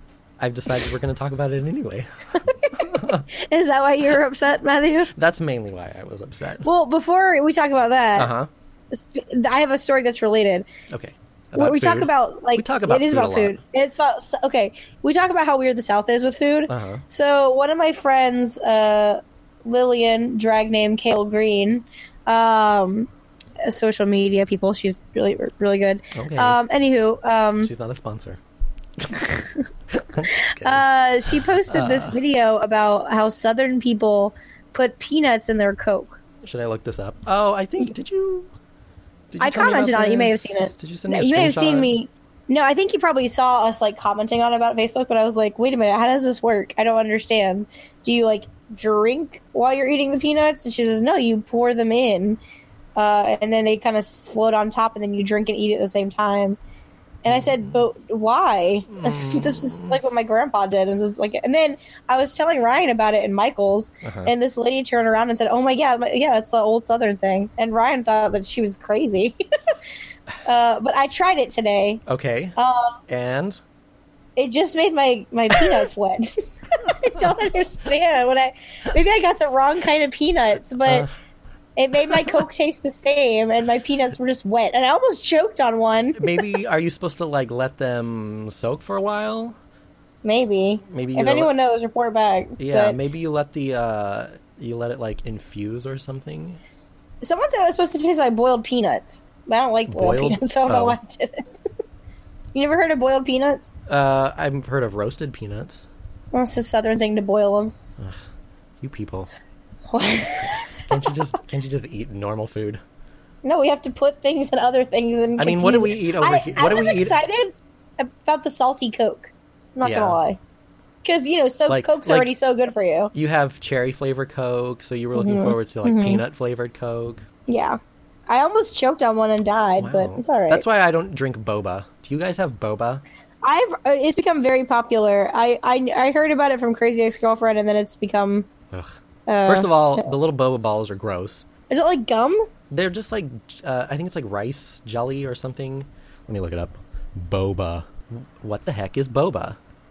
I've decided we're going to talk about it anyway. Is that why you're upset, Matthew? That's mainly why I was upset. Well, before we talk about Uh that, huh. sp- I have a story that's related. Okay. What we talk food. about like We talk about it is food a about lot. food. It's about okay. We talk about how weird the South is with food. Uh-huh. So one of my friends, uh, Lillian, drag name Kale Green, um, social media people. She's really really good. Okay. Um, anywho, um, She's not a sponsor. uh, she posted this video about how Southern people put peanuts in their Coke. Should I look this up? Oh, I think did you? Did you I tell me about commented on it. You may have seen this? it. Did you send me? A you may have screenshot? seen me. No, I think you probably saw us like commenting on it about Facebook, but I was like, wait a minute, how does this work? I don't understand. Do you like drink while you're eating the peanuts? And she says, no, you pour them in, uh, and then they kind of float on top, and then you drink and eat at the same time. And I Mm. said, but why? this is like what my grandpa did, and it was like, and then I was telling Ryan about it in Michaels, Uh-huh. and this lady turned around and said, "Oh my god, my, yeah, that's the old Southern thing." And Ryan thought that she was crazy. uh, but I tried it today. Okay. Uh, and it just made my my peanuts wet. I don't understand what I. Maybe I got the wrong kind of peanuts, but Uh. it made my Coke taste the same, and my peanuts were just wet. And I almost choked on one. maybe are you supposed to like let them soak for a while? Maybe. Maybe you If let- anyone knows, report back. Yeah. But Maybe you let the uh you let it like infuse or something. someone said it was supposed to taste like boiled peanuts, but I don't like boiled, Boiled? peanuts, so I don't know Oh. why I did it. you never heard of boiled peanuts? Uh, I've heard of roasted peanuts. Well, it's a southern thing to boil them. You people, can't you just can't you just eat normal food? no, we have to put things in other things and. I mean, what do confuse we it. eat over I, here- I what do was we eat- excited about the salty Coke. I'm not Yeah. gonna lie, because you know, so Like- Coke's like- already so good for you. You have cherry flavor Coke, so you were Mm-hmm. looking forward to like peanut flavored Coke. Yeah, I almost choked on one and died, but Wow. it's all right. That's why I don't drink boba. Do you guys have boba? I've uh, it's become very popular. I I, I heard about it from Crazy Ex Girlfriend, and then it's become. Ugh. Uh, First of all, the little boba balls are gross. is it like gum? They're just like uh, I think it's like rice jelly or something. Let me look it up. Boba. What the heck is boba?